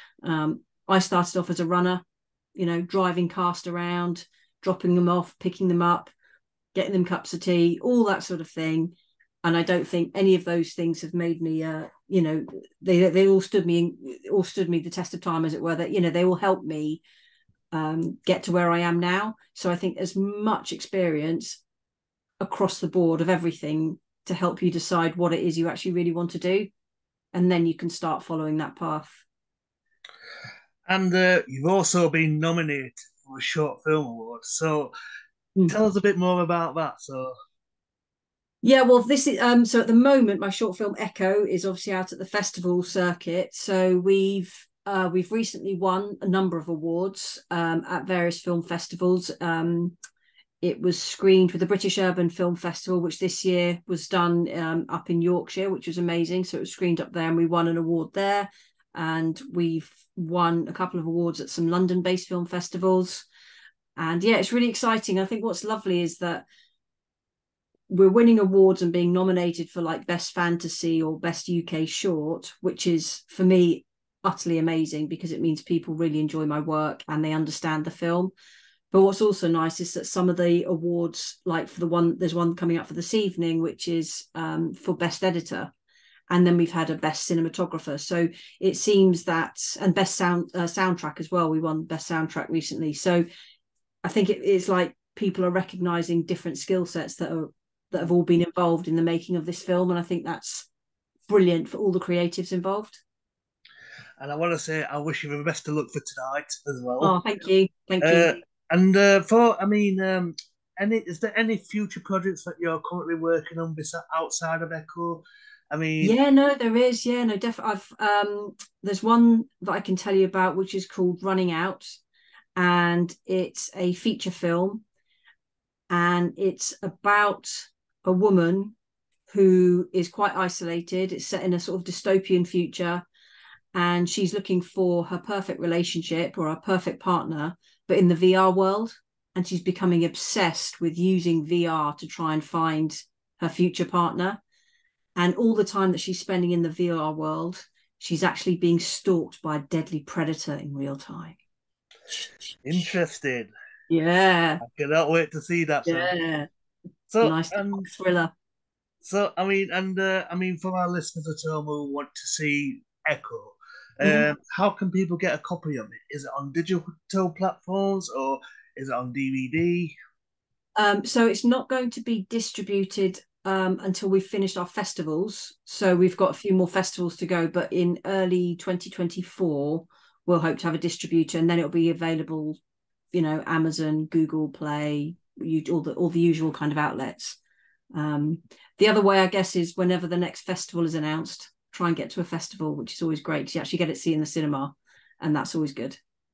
Um, I started off as a runner, you know, driving cast around, dropping them off, picking them up, getting them cups of tea, all that sort of thing. And I don't think any of those things have made me, uh, you know, they they all stood me in, all stood me the test of time, as it were. That you know they all helped me um, get to where I am now. So I think there's much experience across the board of everything to help you decide what it is you actually really want to do, and then you can start following that path. And uh, you've also been nominated for a short film award. So Mm. tell us a bit more about that. So Yeah, well, this is um so at the moment my short film Echo is obviously out at the festival circuit. So we've uh we've recently won a number of awards um at various film festivals. Um it was screened with the British Urban Film Festival, which this year was done um, up in Yorkshire, which was amazing. So it was screened up there, and we won an award there. And we've won a couple of awards at some London-based film festivals. And yeah, it's really exciting. I think what's lovely is that we're winning awards and being nominated for like best fantasy or best UK short, which is for me utterly amazing because it means people really enjoy my work and they understand the film. But what's also nice is that some of the awards, like for the one, there's one coming up for this evening, which is um, for best editor. And then we've had a best cinematographer. So it seems that, and best sound uh, soundtrack as well. We won best soundtrack recently. So I think it is like people are recognizing different skill sets that are that have all been involved in the making of this film, and I think that's brilliant for all the creatives involved. and I want to say I wish you the best of luck for tonight as well. Oh, thank you, thank you. Uh, and uh, for I mean, um, any is there any future projects that you're currently working on besides outside of Echo? I mean, yeah, no, there is. Yeah, no, definitely. I've um, there's one that I can tell you about, which is called Running Out, and it's a feature film, and it's about a woman who is quite isolated. It's set in a sort of dystopian future, and she's looking for her perfect relationship or her perfect partner, but in the VR world. And she's becoming obsessed with using VR to try and find her future partner. And all the time that she's spending in the VR world, she's actually being stalked by a deadly predator in real time. interesting. Yeah, I cannot wait to see that. film. So, nice um, thriller. so I mean, and uh, I mean, for our listeners at home who want to see Echo, Mhm. um, how can people get a copy of it? Is it on digital platforms or is it on DVD? Um, so it's not going to be distributed um, until we've finished our festivals. So we've got a few more festivals to go, but in early 2024, we'll hope to have a distributor, and then it'll be available, you know, Amazon, Google Play, you, all the all the usual kind of outlets. Um, the other way, I guess, is whenever the next festival is announced, try and get to a festival, which is always great you actually get it to see in the cinema, and that's always good.